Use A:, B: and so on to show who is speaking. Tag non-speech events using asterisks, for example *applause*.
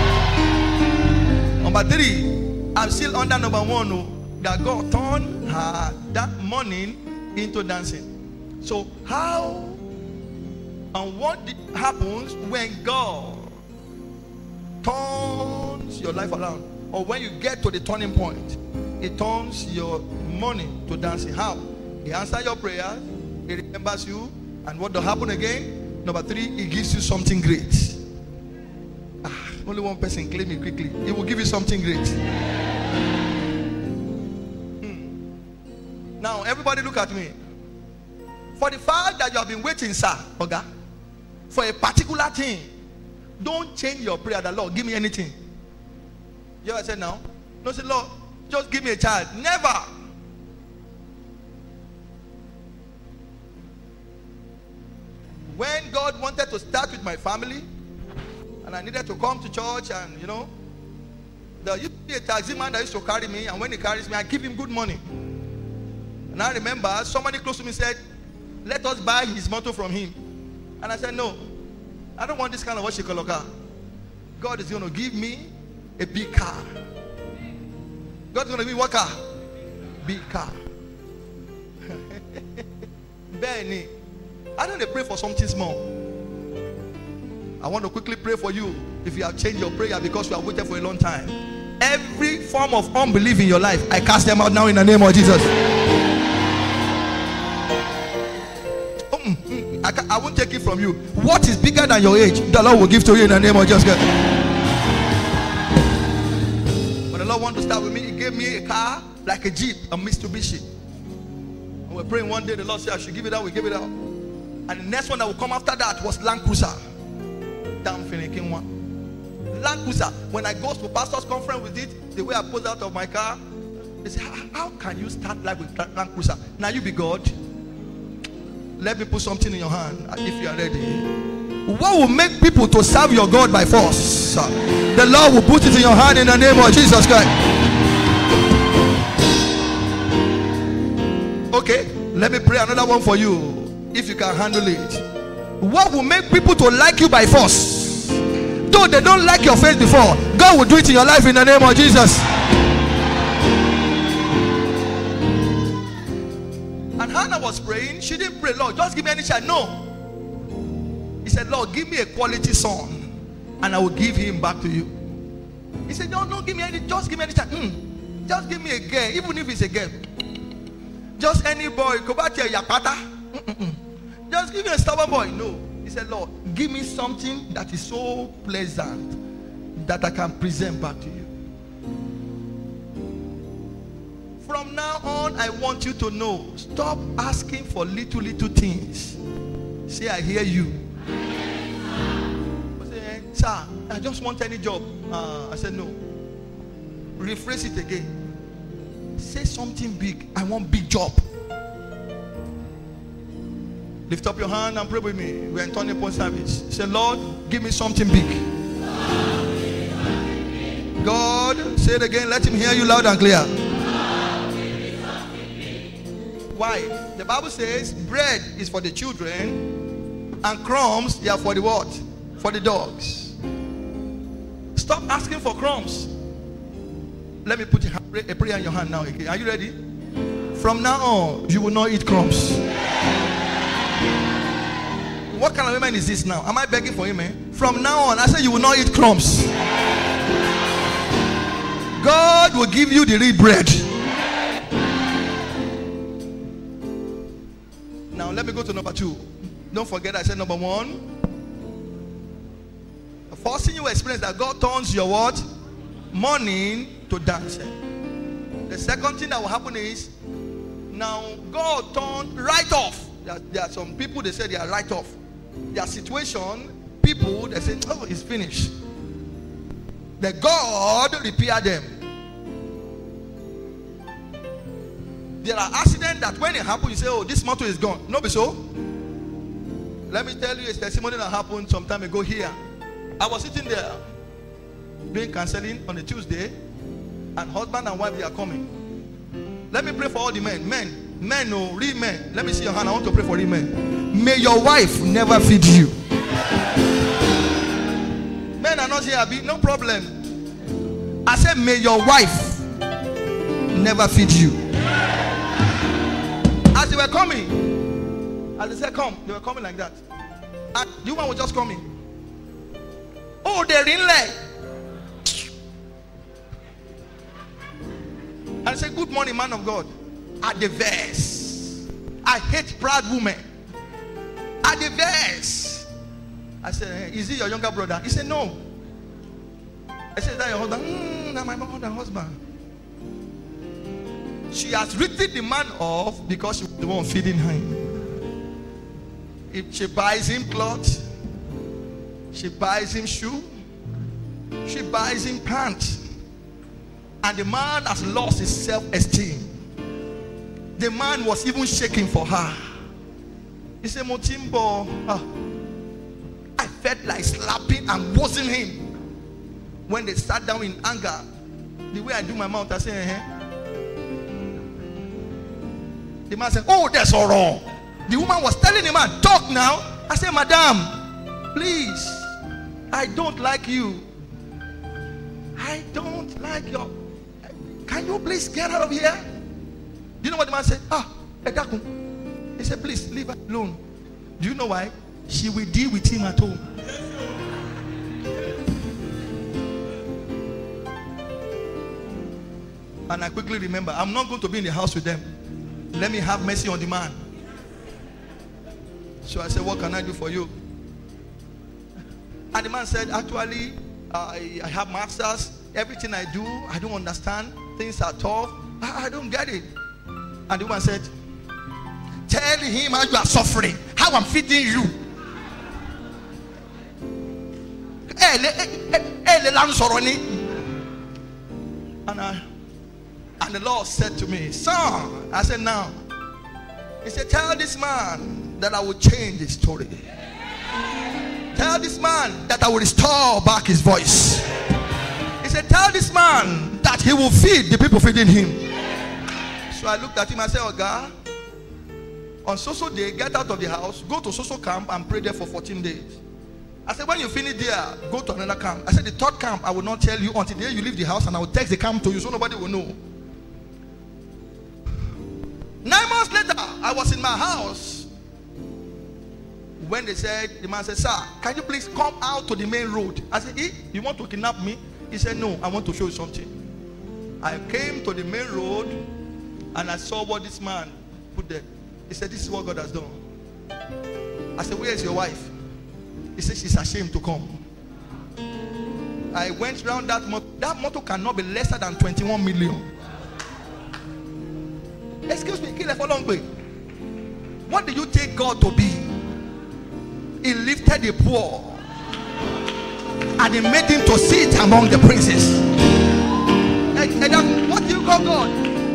A: Number three, I'm still under number one. oh, that God turned her that morning into dancing. So how and what happens when God turns your life around, or when you get to the turning point, it turns your morning to dancing. How? He answers your prayers, He remembers you, and what will happen again? Number three, He gives you something great. Ah, only one person claim it quickly. He will give you something great. Now, everybody, look at me. For the fact that you have been waiting, sir, Oga, for a particular thing, don't change your prayer. The Lord, give me anything. You ever said now? No, say, Lord, just give me a child. Never. When God wanted to start with my family, and I needed to come to church, and you know, there used to be a taxi man that used to carry me, and when he carries me, I give him good money. And I remember somebody close to me said, Let us buy his motor from him. And I said, No, I don't want this kind of car. God is going to give me a big car. God is going to give me what car? Big car. *laughs* Benny, I don't pray for something small. I want to quickly pray for you if you have changed your prayer because you have waited for a long time. Every form of unbelief in your life, I cast them out now in the name of Jesus. I, ca- I won't take it from you. What is bigger than your age, the Lord will give to you in the name of Jesus. But the Lord wanted to start with me. He gave me a car like a Jeep, a Mitsubishi. And we're praying one day, the Lord said, I should give it out. We give it out. And the next one that will come after that was Land Cruiser. Damn Finikin one. Land Cruiser. When I go to pastor's conference with it, the way I pulled out of my car, they say, how can you start life with Land Cruiser? Now you be God. Let me put something in your hand if you are ready. What will make people to serve your God by force? The Lord will put it in your hand in the name of Jesus Christ. Okay, let me pray another one for you if you can handle it. What will make people to like you by force? Though they don't like your face before, God will do it in your life in the name of Jesus. Was praying. She didn't pray, Lord, just give me any child. No. He said, Lord, give me a quality son, and I will give him back to you. He said, No, don't give me any, just give me any child. Hmm. Just give me a girl, even if it's a girl. Just any boy. Go back to Yapata. Just give me a stubborn boy. No. He said, Lord, give me something that is so pleasant that I can present back to you. From now on, I want you to know stop asking for little, little things. Say, I hear you. I say, Sir, I just want any job. Uh, I said, No. Rephrase it again. Say something big. I want big job. Lift up your hand and pray with me. We're in turning point service. Say, Lord, give me something big. God, say it again. Let him hear you loud and clear. Why? The Bible says bread is for the children and crumbs they are for the what? For the dogs. Stop asking for crumbs. Let me put a prayer in your hand now. Okay? Are you ready? From now on, you will not eat crumbs. What kind of woman is this now? Am I begging for him? Eh? From now on, I say you will not eat crumbs. God will give you the real bread. Now let me go to number two. Don't forget I said number one. The first thing you experience that God turns your what? Morning to dancing. The second thing that will happen is now God turned right off. There, there are some people they say they are right off. Their situation, people they say, Oh, it's finished. The God repair them. There are accidents that when it happens, you say, Oh, this motor is gone. No, be so. Let me tell you a testimony that happened some time ago here. I was sitting there doing counseling on a Tuesday, and husband and wife they are coming. Let me pray for all the men. Men, men, no, real men. Let me see your hand. I want to pray for real men. May your wife never feed you. Men are not here, Abi. No problem. I said, may your wife never feed you. As they were coming, as they said, come, they were coming like that. And the woman was just coming. Oh, they're in leg. And I said, Good morning, man of God. At the verse. I hate proud women. At the verse. I said, Is he your younger brother? He said, No. I said, Is that your husband? Mm, that's my husband. She has written the man off because she was the one feeding him. If she buys him clothes, she buys him shoe, she buys him pants. And the man has lost his self-esteem. The man was even shaking for her. He said, Motimbo, ah, I felt like slapping and bossing him. When they sat down in anger, the way I do my mouth, I say, eh. The man said, Oh, that's all wrong. The woman was telling the man, Talk now. I said, Madam, please, I don't like you. I don't like your. Can you please get out of here? Do you know what the man said? Ah, He said, Please leave her alone. Do you know why? She will deal with him at home. And I quickly remember, I'm not going to be in the house with them. Let me have mercy on the man. So I said, What can I do for you? And the man said, Actually, I, I have masters. Everything I do, I don't understand. Things are tough. I, I don't get it. And the woman said, Tell him how you are suffering, how I'm feeding you. Eh, eh, eh, and I and the Lord said to me, Son, I said, Now. He said, Tell this man that I will change his story. Tell this man that I will restore back his voice. He said, Tell this man that he will feed the people feeding him. So I looked at him and said, Oh God, on social day, get out of the house, go to social camp and pray there for 14 days. I said, when you finish there, go to another camp. I said, the third camp, I will not tell you until the day you leave the house and I will text the camp to you so nobody will know. I was in my house. When they said, the man said, Sir, can you please come out to the main road? I said, eh, You want to kidnap me? He said, No, I want to show you something. I came to the main road and I saw what this man put there. He said, This is what God has done. I said, Where is your wife? He said, She's ashamed to come. I went around that motor. That motor cannot be lesser than 21 million. Excuse me, kill for long way. What do you take God to be? He lifted the poor and he made him to sit among the princes. And, and what do you call God?